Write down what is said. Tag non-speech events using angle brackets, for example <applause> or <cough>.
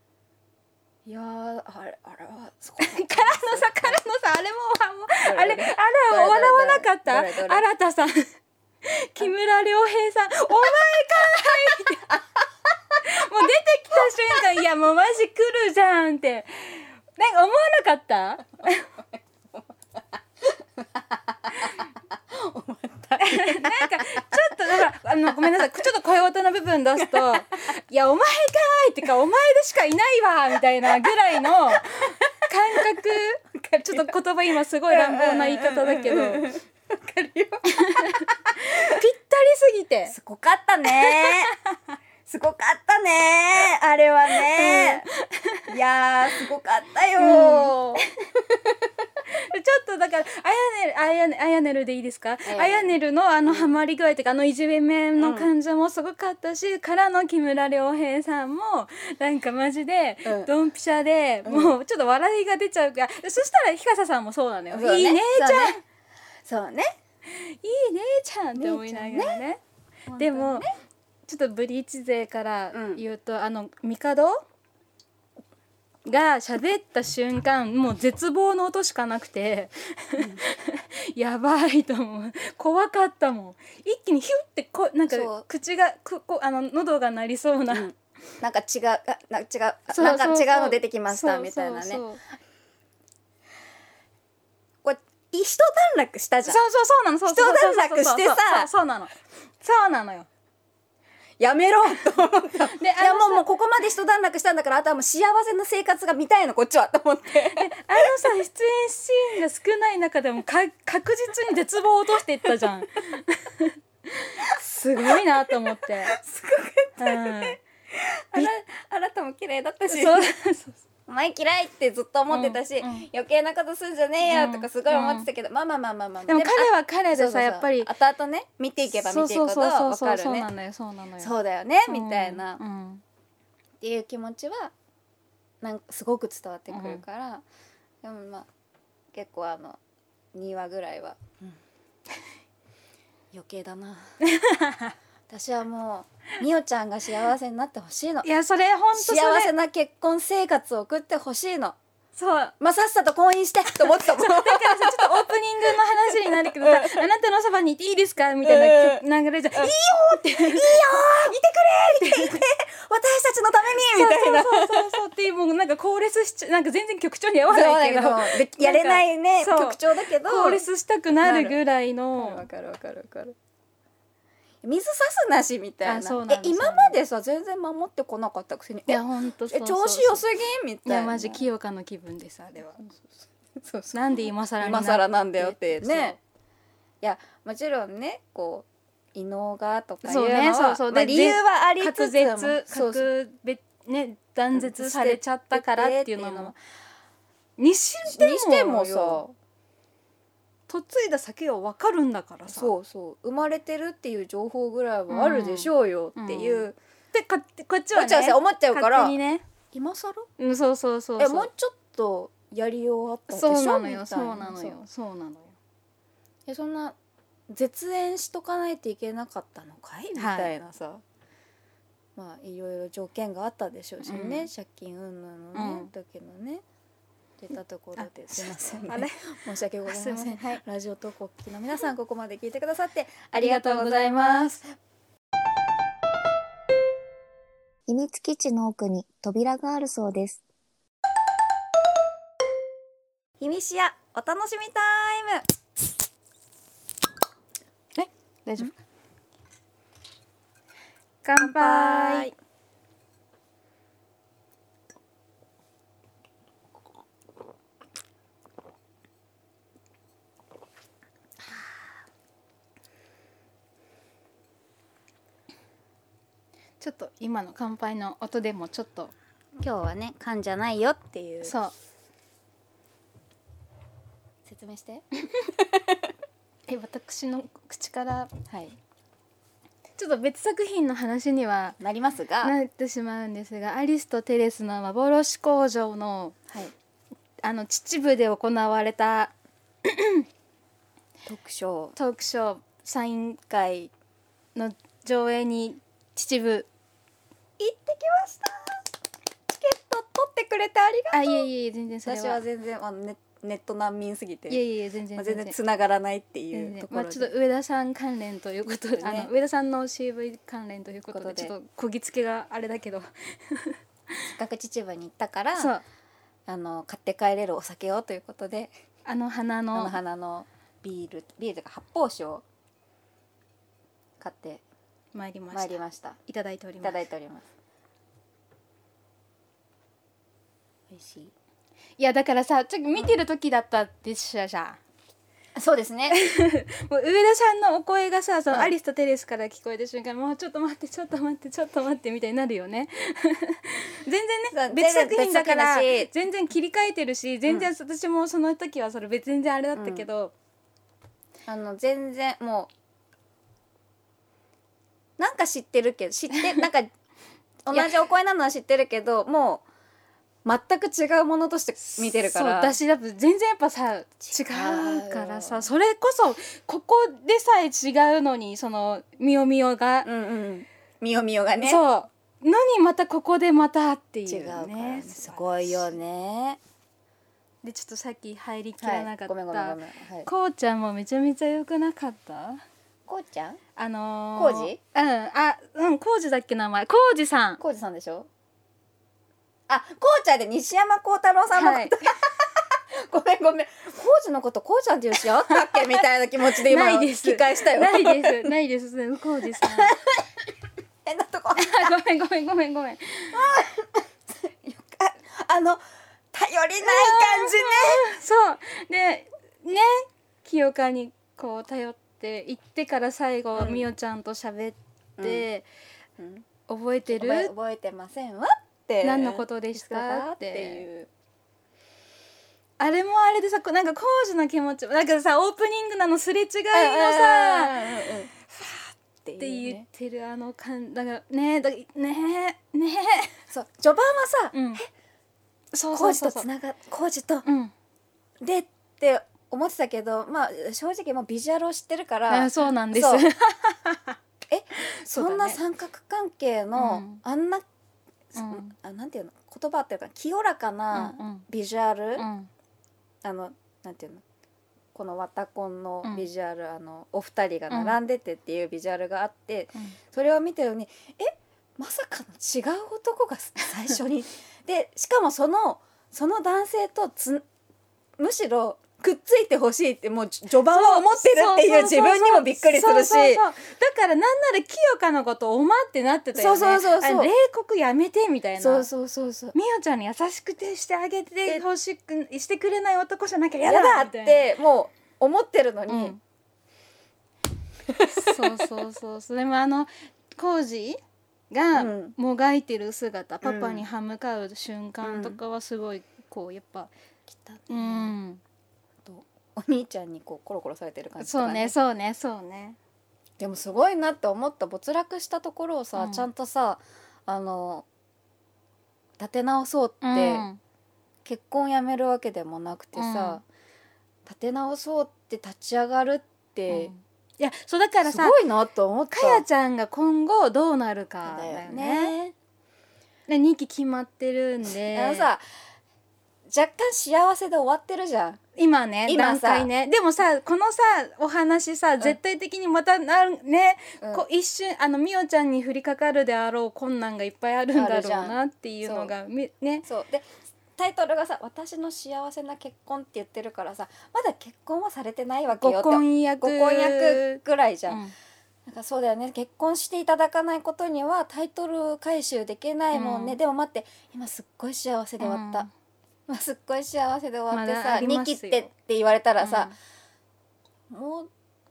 いやーあれあれはすごいからのさからのさあれももう <laughs> あれあれどれは笑わなかっどれどれた新田さん木村良平さんお前か <laughs> いもう出てきた瞬間いやもうマジ来るじゃんってなんか思わなかった <laughs> なんかちょっとだからあのごめんなさいちょっと声音の部分出すと「いやお前かい!」ってか「お前でしかいないわ!」みたいなぐらいの感覚ちょっと言葉今すごい乱暴な言い方だけどうんぴうんうっんうんわかるよ。たりすぎてすごかったね。すごかったね。あれはね。いやーすごかったよー。 <laughs> ちょっとだからあやねるあやねあやねるでいいですか、ええあやねるのあのハマり具合というかあのいじめの感じもすごかったし、からの木村良平さんもなんかマジでうんドンピシャで、もうちょっと笑いが出ちゃうからそしたらひかささんもそうなのよ、そうねいい姉ちゃん、そうね。いい姉ちゃんって思いながらねでも、ちょっとブリーチ勢から言うと、あの帝が喋った瞬間もう絶望の音しかなくて、やばいと思う怖かったもん一気にヒュってこなんかそう口がくこあの喉が鳴りそうな、うんなんか違うあな違うあそうなんかそうそう違うの出てきましたみたいなそうね。そうこれ一段落したじそうゃん。そうそうなのそうそうそう一段落してさそうそうなのそうなのよやめろと思った。いであやのもさうもうここまで一段落したんだからあとはもう幸せな生活が見たいのこっちはと思って。あのさ出演シーンが少ない中でもか確実に絶望を落としていったじゃんすごいなと思ってすごかっうた。あら <laughs> あなたも綺麗だったん、そしう。そうそうお前嫌いってずっと思ってたし、うんうん余計なことすんじゃねえよとかすごい思ってたけど、まあまあまあまあまあ。でも彼はは彼でさやっぱり後々ね見ていけば見ていくほどわそうかそるうねな。のよそうなのよそうだよねみたいな、うっんていう気持ちはなんかすごく伝わってくるから、でもまあ結構あの2話ぐらいは、余計 <laughs> だな。私はもうみおちゃんが幸せになってほしいのい。やそれ本当そ幸れせな結婚生活を送ってほしいの。そうまあさっさと婚姻してと思ってた <laughs> もんだからさちょっとオープニングの話になるけどさ「あなたのそばにいていいですか?」みたいな曲流れじゃん「いいよ!」って「いいよ!」私たちのためにみたいなそうそうそうそうっていうもうなんかコーレスしちゃなんか全然曲調に合わないけどそうだけどでやれないねそう曲調だけどコーレスしたくなるぐらいわのかるわかるわかる水さすなしみたいなあそうなんえです今までさ全然守ってこなかったくせにいえやほんとえそうそう調子良すぎんみいたいなやマジ清香の気分ですあれはそうそうなんで今更に今な更なんだよってそうねいやもちろんねこう異能がとかいうのそうはねそうそうまであ理由はありつつも隔絶そうそう隔別ね断絶されちゃったからっていうのもにしてもにしてもさよ嫁いだ先は分かるんだからさそうそう生まれてるっていう情報ぐらいはあるでしょうよっていう、うんでかこっちこはっちはねさ思っちゃうか勝ら手にね今更うんそうそうそうえそうもうちょっとやりようあったでしょそうなのよみたそういなのよそうなのよえそんな絶縁しとかないといけなかったのかいみたいなさ、まあいろいろ条件があったでしょうしね、うん借金云々のね、うん時のね出たところですいません、あれね、申し訳ございますいせんませんはいラジオ投稿をお聞きの皆さんここまで聞いてくださってあありりががとうとうごござざいいまますす秘密基地の奥に扉があるそうです。ひみしやお楽しみタイム大丈夫乾杯ちょっと今の乾杯の音でもちょっと今日はね缶じゃないよっていうそう説明 <laughs> してえ私の口からはいちょっと別作品の話にはなりますが、なってしまうんですがアリスとテレスの幻工場のはい、あの秩父で行われた特賞トークショーサイン会の上映に秩父行ってきましたチケット取ってくれてありがとあいえいえいえ全然それはう私は全然あのネネット難民すぎていえいえ全然まあ、全然全然つながらないって全いう然とこまろあで、ちょっと上田さん関連ということで、そうあねの上田さんの CV 関連ということでことでちょっとこぎつけがあれだけどせっかく秩父に行ったからそうあの買って帰れるお酒をということであの花あのの花のビールビールというか発泡酒を買って参りまましいたりましたいただいておりいまたすだいております美味しいいやだからさちょっと見てる時だったでしょじゃあそうですね <laughs> もう上田さんのお声がさそのはいアリスとテレスから聞こえた瞬間、もうちょっと待ってちょっと待ってちょっと待ってみたいになるよ <laughs> ね全然そねう別作品全然だ別作か品らだし全然切り替えてるし全然私もその時はそれ別全然あれだったけど、あの全然もうなんか知ってるけど知 <laughs> ってなんか同じお声なのは知ってるけどもう全く違うものとして見てるからそう私だって全然やっぱさ違うから違うさよそれこそここでさえ違うのにそのみよみよが、うんうん、みよみよがねそうのにまたここでまたっていう違うからねねすごいよねでちょっとさっき入りきらなかった、はい、ごめんごめんごめん、はい、こうちゃんもめちゃめちゃ良くなかったこうちゃんあのー、こうじうんあうんこうじだっけ名前こうじさんこうじさんでしょあこうちゃんで西山幸太郎さんのこと、はいごめんごめんこうじのことこうちゃんっていうしあったっけみたいな気持ちで今ないです聞き返したよないですないですこうじ <laughs> さん変なとこごめんごめんごめんごめんああの頼りない感じねそうでね清香にこう頼って行ってから最後、うんみおちゃんと喋って、うん覚えてる覚え覚えてませんわって何のことでしたかかっってていうあれもあれでさこうなんかこうじの気持ちもなんかさオープニングなのすれ違いのさ、うんうんうんうんってっていう言っねてるあの感だからねだねねそう序盤はさうんそうそ工う事そうとそうつなが工事とうんでって思ってたけどまあ正直もうビジュアルを知ってるからあそうなんです <laughs> そうえそんな三角関係のうんあんなうそんあなんていうの言葉っていうか清らかなうんビジュアうル、んあのなんていうのこのワタコンのうんビジュアル、あのお二人が並んでてっていうビジュアルがあって、うんそれを見たようにえまさかの違う男が <laughs> 最初にでしかもそのその男性とつむしろくっついてほしいってもうじ序盤は思ってるっていう自分にもびっくりするしそうそうそうだからなんなら清香のことをおまってなってたよねそうそうそうそうあ冷酷やめてみたいなそうそうそうそうみおちゃんに優しくてしてあげてほしくしてくれない男じゃなきゃ嫌嫌だだっみたいなてもう思ってるのに、うんそうそうそうそれもあの浩二がうんもがいてる姿、パパに歯向かう瞬間とかはすごいこうやっぱ、来たねうん、とお兄ちゃんにこうコロコロされてる感じとそかうねそうねそうねでもすごいなって思った没落したところをさ、うんちゃんとさあの立て直そうって、うん結婚やめるわけでもなくてさ、立て直そうって立ち上がるって、うんいやそうだからすさごいなと思ったかやちゃんが今後どうなるかだだよよね。ね。で2期決まってるんで <laughs> あのさ若干幸せで終わってるじゃん。今ね今段さ階ねでもさこのさお話さ、ん絶対的にまたなるね、うんこう一瞬あのみおちゃんに降りかかるであろう困難がいっぱいあるんだろうなっていうのがみねそうでタイトルがさ「私の幸せな結婚」って言ってるからさまだ結婚はされてないわけよごって婚約ご婚約ぐらいじゃうん、んなんかそうだよね結婚していただかないことにはタイトル回収できないもんね、うんでも待って今すっごい幸せで終わった、うん今すっごい幸せで終わってまだあさ「りまニすキよって」って言われたらさ、もう